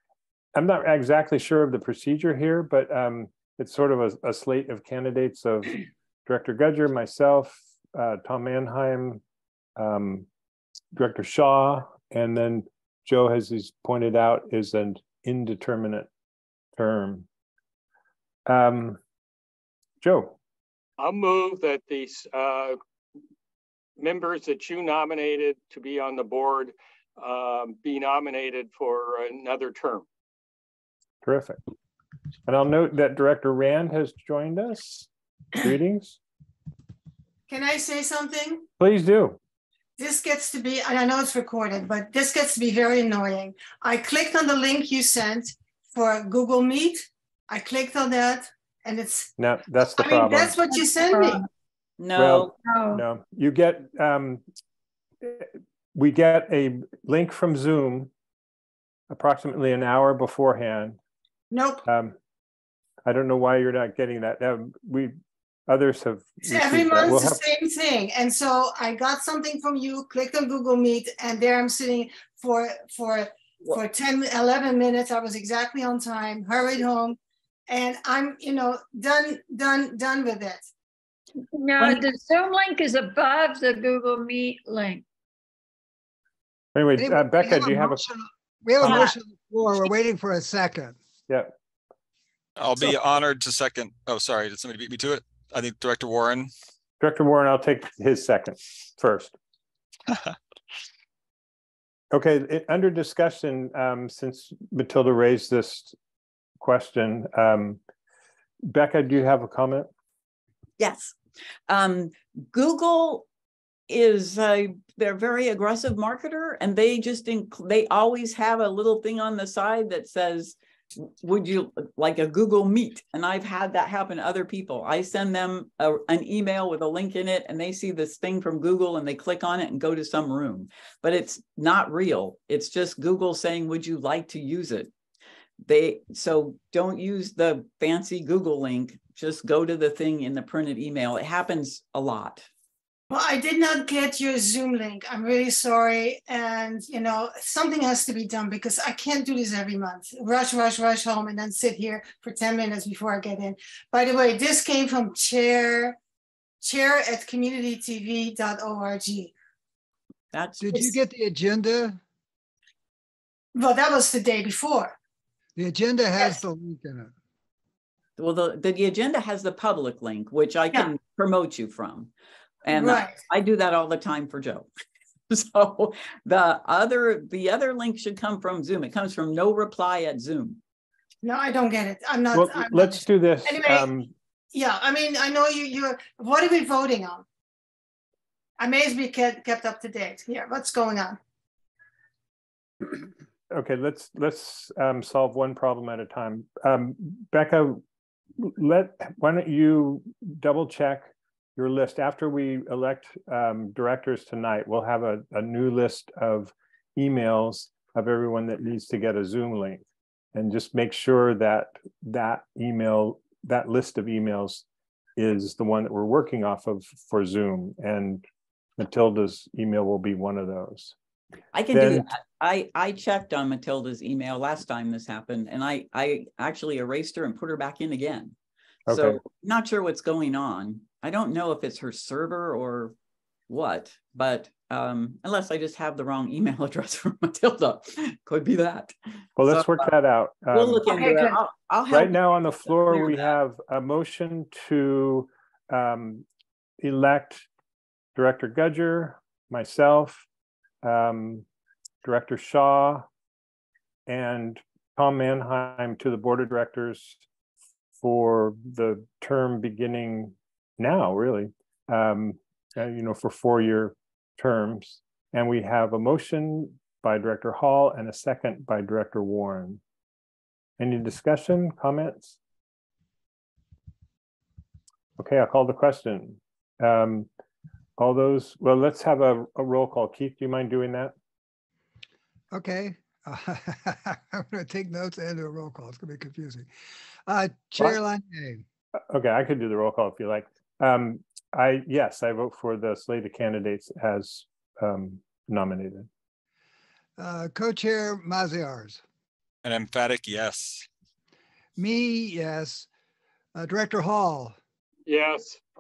I'm not exactly sure of the procedure here, but, um, it's sort of a, a slate of candidates of Director Gudger, myself, uh, Tom Mannheim, um, Director Shaw, and then Joe, as he's pointed out, is an indeterminate term. Um, Joe, I'll move that these uh, members that you nominated to be on the board um, be nominated for another term. Terrific. And I'll note that Director Rand has joined us. Greetings. Can I say something? Please do. this gets to be, and I know it's recorded, but this gets to be very annoying. I clicked on the link you sent for Google Meet. I clicked on that and it's, No, that's the I mean, problem. that's what you send me. No, Well, No, No, you get, um, we get a link from Zoom approximately an hour beforehand. Nope. Um, I don't know why you're not getting that. Um, we, others have. Every received that. We'll month the have- same thing. And so I got something from you, clicked on Google Meet, and there I'm sitting for, for, for 10, 11 minutes. I was exactly on time, hurried home. And I'm, you know, done, done, done with it. no, When- the Zoom link is above the Google Meet link. Anyway, Anyway, uh, Becca, do you have a, motion- We have a motion on the floor. We're waiting for a second. Yeah, I'll be honored to second. Oh, sorry, did somebody beat me to it? I think Director Warren. Director Warren, I'll take his second first. Okay, it- under discussion, um, since Matilda raised this question, um, Becca, do you have a comment? yes. Um, Google is a, they're very aggressive marketer and they just, inc- they always have a little thing on the side that says, would you like a Google Meet? And I've had that happen to other people. I send them a, an email with a link in it and they see this thing from Google and they click on it and go to some room. But it's not real. It's just Google saying, would you like to use it? They, so don't use the fancy Google link. Just go to the thing in the printed email. It happens a lot. Well, I did not get your Zoom link. I'm really sorry. And, you know, something has to be done because I can't do this every month. Rush, rush, rush home and then sit here for 10 minutes before I get in. By the way, this came from chair, chair at communitytv.org. That's, Did you get the agenda? Well, that was the day before. The agenda has Yes. the link in it. well, the, the, the agenda has the public link, which I Yeah. can promote you from. And I- Right. I do that all the time for Joe. So the other, the other link should come from Zoom. It comes from no reply at Zoom. No, I don't get it. I'm not. Well, I'm let's do this. Anyway, Um, Yeah, I mean, I know you, you're, what are we voting on? I may as be kept, kept up to date here. What's going on? Okay, let's, let's um, solve one problem at a time. Um, Becca, let, why don't you double check your list after we elect um, directors tonight? We'll have a, a new list of emails of everyone that needs to get a Zoom link. And just make sure that that email, that list of emails is the one that we're working off of for Zoom. And Matilda's email will be one of those. I can do that. I, I checked on Matilda's email last time this happened and I, I actually erased her and put her back in again. Okay. So not sure what's going on. I don't know if it's her server or what, but um, unless I just have the wrong email address for Matilda, could be that. Well, let's So, work that out. We'll Um, look into Okay, it. good. I'll, I'll. Right now on the floor, we that. have a motion to um, elect Director Gudger, myself, um, Director Shaw, and Tom Mannheim to the Board of Directors for the term beginning now, really, um, uh, you know, for four-year terms. And we have a motion by Director Hall and a second by Director Warren. Any discussion, comments? Okay, I'll call the question. Um, all those, well, let's have a, a roll call. Keith, do you mind doing that? Okay. I'm gonna take notes and do a roll call. It's gonna be confusing. Uh, Chair Lanier, Okay, I could do the roll call if you like. Um, I, yes, I vote for the slate of candidates as um, nominated. uh, Co-Chair Maziarz, An emphatic yes. me, yes. Uh, Director Hall, Yes,